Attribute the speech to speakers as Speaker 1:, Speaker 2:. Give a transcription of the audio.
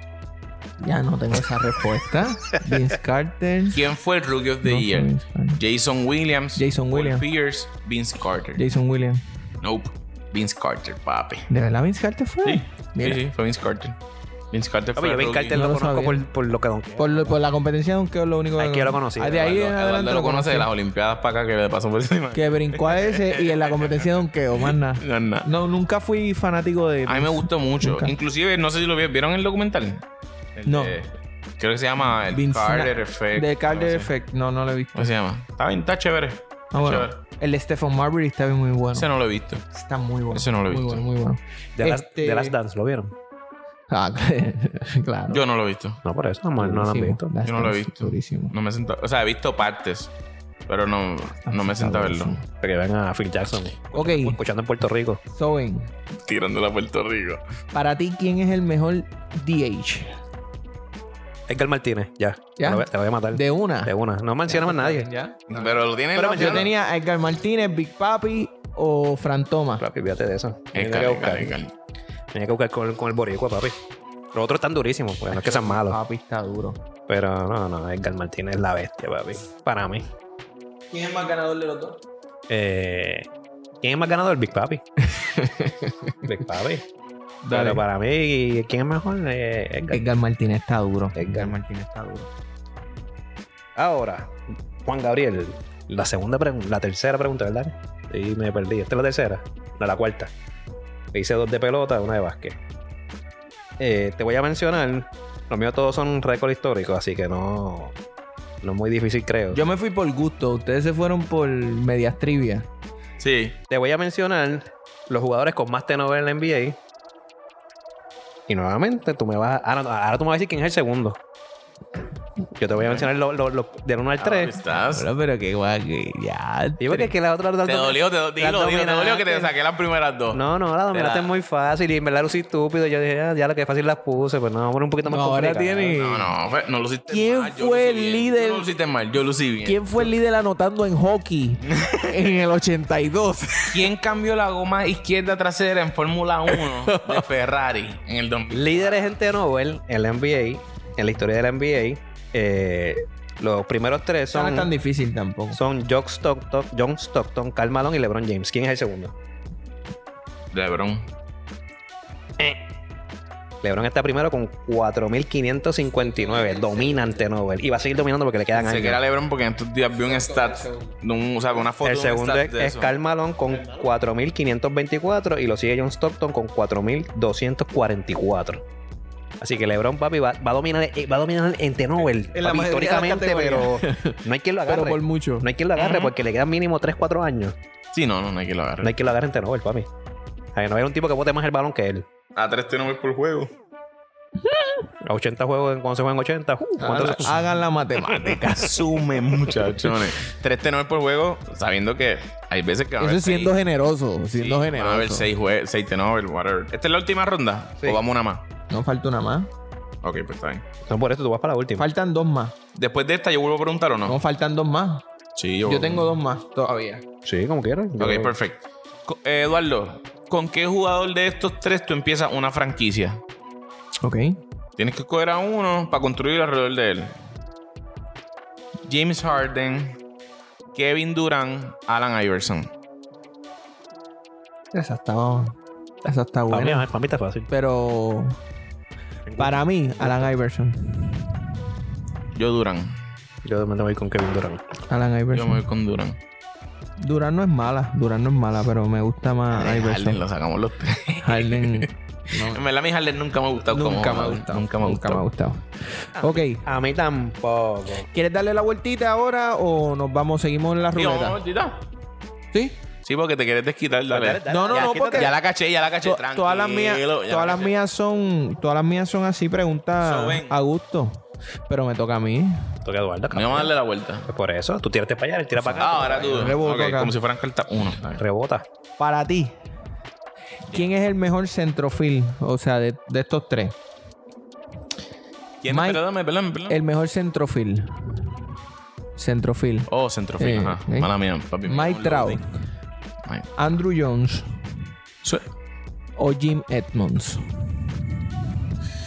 Speaker 1: Ya no tengo esa respuesta. Vince Carter.
Speaker 2: ¿Quién fue el Rookie of the
Speaker 1: No fue
Speaker 2: Year?
Speaker 1: Vince Carter.
Speaker 2: Jason Williams,
Speaker 1: Jason
Speaker 2: Paul
Speaker 1: Williams.
Speaker 2: Pierce, Vince Carter.
Speaker 1: Jason Williams.
Speaker 2: Nope, Vince Carter, papi.
Speaker 1: ¿De verdad Vince Carter fue?
Speaker 2: Sí,
Speaker 1: Mira,
Speaker 2: sí, sí, fue Vince Carter. Vince Carter fue
Speaker 3: yo
Speaker 2: el
Speaker 3: Vince
Speaker 2: rookie.
Speaker 3: Carter
Speaker 1: No
Speaker 3: lo,
Speaker 1: lo
Speaker 3: conozco
Speaker 1: sabía.
Speaker 3: por, por lo que donkea.
Speaker 1: Por, lo- por la competencia de donkeo es lo único
Speaker 3: Aquí yo lo conocí,
Speaker 1: Ah, de ahí
Speaker 2: Eduardo,
Speaker 1: en
Speaker 2: Eduardo
Speaker 1: adelante
Speaker 2: lo conoce de las
Speaker 1: conocí.
Speaker 2: Olimpiadas para acá que le pasó por encima.
Speaker 1: Que brincó a ese y en la competencia de donkeo, más nada.
Speaker 2: No, no.
Speaker 1: No, nunca fui fanático de...
Speaker 2: A mí me gustó mucho.
Speaker 1: Nunca.
Speaker 2: Inclusive, no sé si lo vi- vieron el documental. El
Speaker 1: No.
Speaker 2: de- creo que se llama el
Speaker 1: Vince
Speaker 2: Carter
Speaker 1: Na-
Speaker 2: Effect.
Speaker 1: De
Speaker 2: algo
Speaker 1: Carter
Speaker 2: así.
Speaker 1: Effect. No, no lo he visto.
Speaker 2: ¿Cómo se llama? Está bien, está chévere.
Speaker 1: Ah, bueno.
Speaker 2: Chévere.
Speaker 1: El de Stephen Marbury está bien muy bueno.
Speaker 2: Ese no lo he visto.
Speaker 1: Está muy bueno.
Speaker 2: ese no lo he
Speaker 1: Muy
Speaker 2: visto.
Speaker 1: bueno, muy bueno.
Speaker 3: De las,
Speaker 1: Este-
Speaker 3: de las Dance, ¿lo vieron?
Speaker 1: Ah, claro.
Speaker 2: Yo no lo he visto.
Speaker 3: No, por eso. No, no lo han
Speaker 1: Durísimo.
Speaker 3: visto.
Speaker 1: Last
Speaker 2: Yo no lo he
Speaker 1: Dance,
Speaker 2: visto.
Speaker 1: durísimo.
Speaker 2: No me he sentado. O sea, he visto partes. Pero no, no me he sentado a verlo.
Speaker 1: durísimo.
Speaker 3: Para que vean a Phil Jackson.
Speaker 1: Ok,
Speaker 3: Escuchando en Puerto Rico.
Speaker 1: Soben,
Speaker 2: Tirándola a Puerto Rico.
Speaker 1: para ti, ¿quién es el mejor DH?
Speaker 3: Edgar Martínez, ya.
Speaker 1: Ya.
Speaker 3: Te, lo voy, te lo voy a matar.
Speaker 1: De una.
Speaker 3: De una. No mencionas más nadie.
Speaker 1: ¿Ya?
Speaker 2: Pero lo tienen
Speaker 3: Pero
Speaker 2: la
Speaker 1: Yo
Speaker 2: opción.
Speaker 1: tenía a Edgar Martínez, Big Papi o Fran Thomas.
Speaker 3: Papi, fíjate de eso.
Speaker 2: Es
Speaker 3: Tenía
Speaker 2: Cali,
Speaker 3: que buscar.
Speaker 2: Cali, Cali.
Speaker 3: Tenía que buscar con, con el boricua, papi. Los otros están durísimos, porque no es que sean malos.
Speaker 1: Papi está duro.
Speaker 3: Pero no, no, Edgar Martínez es la bestia, papi. Para mí.
Speaker 1: ¿Quién es más ganador de los dos?
Speaker 3: Eh, ¿Quién es más ganador? Big Papi. Big Papi.
Speaker 1: Dale.
Speaker 3: Pero para mí, ¿quién es mejor? Eh, Edgar.
Speaker 1: Edgar Martínez está duro.
Speaker 3: Edgar
Speaker 1: Martínez está duro.
Speaker 3: Ahora, Juan Gabriel, la segunda pregunta, la tercera pregunta, ¿verdad? Y me perdí. Esta es la tercera. No, la cuarta. Le hice dos de pelota, una de básquet. Eh, te voy a mencionar. Los míos todos son récord histórico, así que no. No es muy difícil, creo.
Speaker 1: Yo me fui por gusto. Ustedes se fueron por medias trivia.
Speaker 2: Sí.
Speaker 3: Te voy a mencionar los jugadores con más turnover en la NBA. Y nuevamente tú me vas a. Ahora, ahora tú me vas a decir quién es el segundo. Yo te voy a mencionar los los- los del 1
Speaker 2: Ah,
Speaker 3: al 3.
Speaker 2: ¿Estás?
Speaker 1: Pero, pero qué guay. que Ya.
Speaker 3: Digo que, que la otra.
Speaker 2: Te dolió, te, do-
Speaker 3: Las
Speaker 2: dilo, dilo, te dolió que te
Speaker 3: dominantes.
Speaker 2: saqué las primeras dos.
Speaker 3: No, no, la dominante
Speaker 2: Te
Speaker 3: es
Speaker 2: la-
Speaker 3: muy fácil y en verdad lucí estúpido. Yo dije, ah, ya lo que fácil las puse, pues no, vamos a poner un poquito más
Speaker 1: No, ahora
Speaker 3: complicado.
Speaker 1: tiene-
Speaker 2: No,
Speaker 3: eh,
Speaker 2: no, fue- no luciste
Speaker 1: ¿Quién
Speaker 2: mal. yo
Speaker 1: fue
Speaker 2: lucí
Speaker 1: el
Speaker 2: bien.
Speaker 1: líder?
Speaker 2: Tú no luciste mal, yo lucí bien.
Speaker 1: ¿Quién fue el líder anotando en hockey en el 82?
Speaker 2: ¿Quién cambió la goma izquierda trasera en Fórmula 1 de Ferrari en el 2000?
Speaker 3: Líderes en T-Nobel, en la NBA, en la historia de la NBA, eh, los primeros tres
Speaker 1: Eso no es tan
Speaker 3: son,
Speaker 1: difícil tampoco.
Speaker 3: son John Stockton, John Stockton, Karl Malone y LeBron James. ¿Quién es el segundo?
Speaker 2: LeBron.
Speaker 3: LeBron está primero con 4.559. Domina ante Nobel. Y va a seguir dominando porque le quedan
Speaker 2: Sé que era
Speaker 3: años.
Speaker 2: LeBron porque en estos días vi un stat, de un- o sea, una foto
Speaker 3: El
Speaker 2: de un
Speaker 3: segundo
Speaker 2: stat
Speaker 3: es,
Speaker 2: de
Speaker 3: es
Speaker 2: eso.
Speaker 3: Karl Malone con 4.524 y lo sigue John Stockton con 4.244. Así que LeBron, papi, va, va a dominar eh, va a dominar ante Nobel.
Speaker 1: En la
Speaker 3: papi,
Speaker 1: mayoría de las
Speaker 3: históricamente, pero no hay quien lo agarre.
Speaker 1: Pero por mucho.
Speaker 3: No hay quien lo agarre
Speaker 2: Ujú.
Speaker 3: porque le quedan mínimo 3-4 años.
Speaker 2: Sí, no, no, no hay que lo agarre.
Speaker 3: No hay quien lo agarre ante Nobel, papi. Ay, no hay un tipo que bote más el balón que él.
Speaker 2: A Ah, tres tenemos por juego.
Speaker 3: A 80 juegos, cuando se juegan 80, uh, ¿cuántos-
Speaker 1: Hagan- Hagan la matemática.
Speaker 2: Sumen, muchachones. Tres tenores por juego, sabiendo que hay veces que van a
Speaker 1: Eso
Speaker 2: haber
Speaker 1: es siendo
Speaker 2: seis.
Speaker 1: generoso.
Speaker 2: Sí,
Speaker 1: Siendo
Speaker 2: van a haber
Speaker 1: generoso.
Speaker 2: seis, jue- seis tenores, whatever. ¿Esta es la última ronda?
Speaker 3: Sí.
Speaker 2: ¿O vamos una más?
Speaker 1: No falta una más.
Speaker 2: Ok, pues está bien.
Speaker 3: No, por eso tú vas para la última.
Speaker 1: Faltan dos más.
Speaker 2: Después de esta, ¿yo vuelvo a preguntar o no?
Speaker 1: No faltan dos más.
Speaker 2: Sí,
Speaker 1: Yo tengo dos más todavía.
Speaker 3: Sí, como quieras. Yo-
Speaker 2: Ok, perfecto. Co- eh, Eduardo, ¿con qué jugador de estos tres tú empiezas una franquicia?
Speaker 1: Ok.
Speaker 2: Tienes que escoger a uno para construir alrededor de él. James Harden, Kevin Durant, Alan Iverson.
Speaker 1: Esa está, esa está
Speaker 3: Para mí,
Speaker 1: buena.
Speaker 3: para mí está fácil.
Speaker 1: Pero para mí, Alan Iverson.
Speaker 2: Yo Durant.
Speaker 3: Yo me voy con Kevin Durant.
Speaker 1: Alan
Speaker 2: Yo
Speaker 1: Iverson.
Speaker 2: me voy con Durant.
Speaker 1: Durán no es mala. Durán no es mala, pero me gusta más
Speaker 2: Eh, Harden,
Speaker 1: Iverson.
Speaker 2: lo sacamos los tres.
Speaker 1: Harden
Speaker 2: En verdad, mi Harden nunca me ha gustado. como-
Speaker 1: nunca me ha gustado.
Speaker 2: Nunca me ha
Speaker 1: Nunca me
Speaker 2: gustado.
Speaker 1: ha gustado. Ok.
Speaker 3: A mí tampoco.
Speaker 1: ¿Quieres darle la vueltita ahora o nos vamos, seguimos en la
Speaker 2: Sí, vamos,
Speaker 1: ruleta?
Speaker 2: Tita.
Speaker 1: ¿Sí?
Speaker 2: Sí, porque te quieres desquitar, dale.
Speaker 3: Dale, dale.
Speaker 1: No, no,
Speaker 3: Ya,
Speaker 1: no,
Speaker 3: quítate.
Speaker 1: porque
Speaker 2: Ya la caché, ya la caché.
Speaker 1: to- todas las mías,
Speaker 2: tranquilo, ya
Speaker 1: todas
Speaker 2: la
Speaker 1: las
Speaker 2: caché.
Speaker 1: mías son, todas las mías son así preguntas
Speaker 2: So, ven.
Speaker 1: a gusto, pero me toca a mí.
Speaker 3: Toca Eduardo.
Speaker 2: Me vamos a darle la vuelta.
Speaker 3: Pues Por eso, tú tírate para allá, él tira para acá.
Speaker 2: Ah, ahora tú.
Speaker 1: Reboto
Speaker 2: Ok,
Speaker 1: acá.
Speaker 2: como si fueran cartas uno.
Speaker 3: Rebota.
Speaker 1: Para ti, ¿quién es el mejor centrofil? O sea, de, de estos tres,
Speaker 2: ¿Quién?
Speaker 1: Mike-
Speaker 2: Perdóname, perdóname, perdóname.
Speaker 1: el mejor centrofil, centrofil,
Speaker 2: Oh, centrofil.
Speaker 1: Eh,
Speaker 2: ajá.
Speaker 1: eh.
Speaker 2: Mala mía, papi.
Speaker 1: Mike
Speaker 2: Mike
Speaker 1: Trout, Andrew Jones o Jim Edmonds.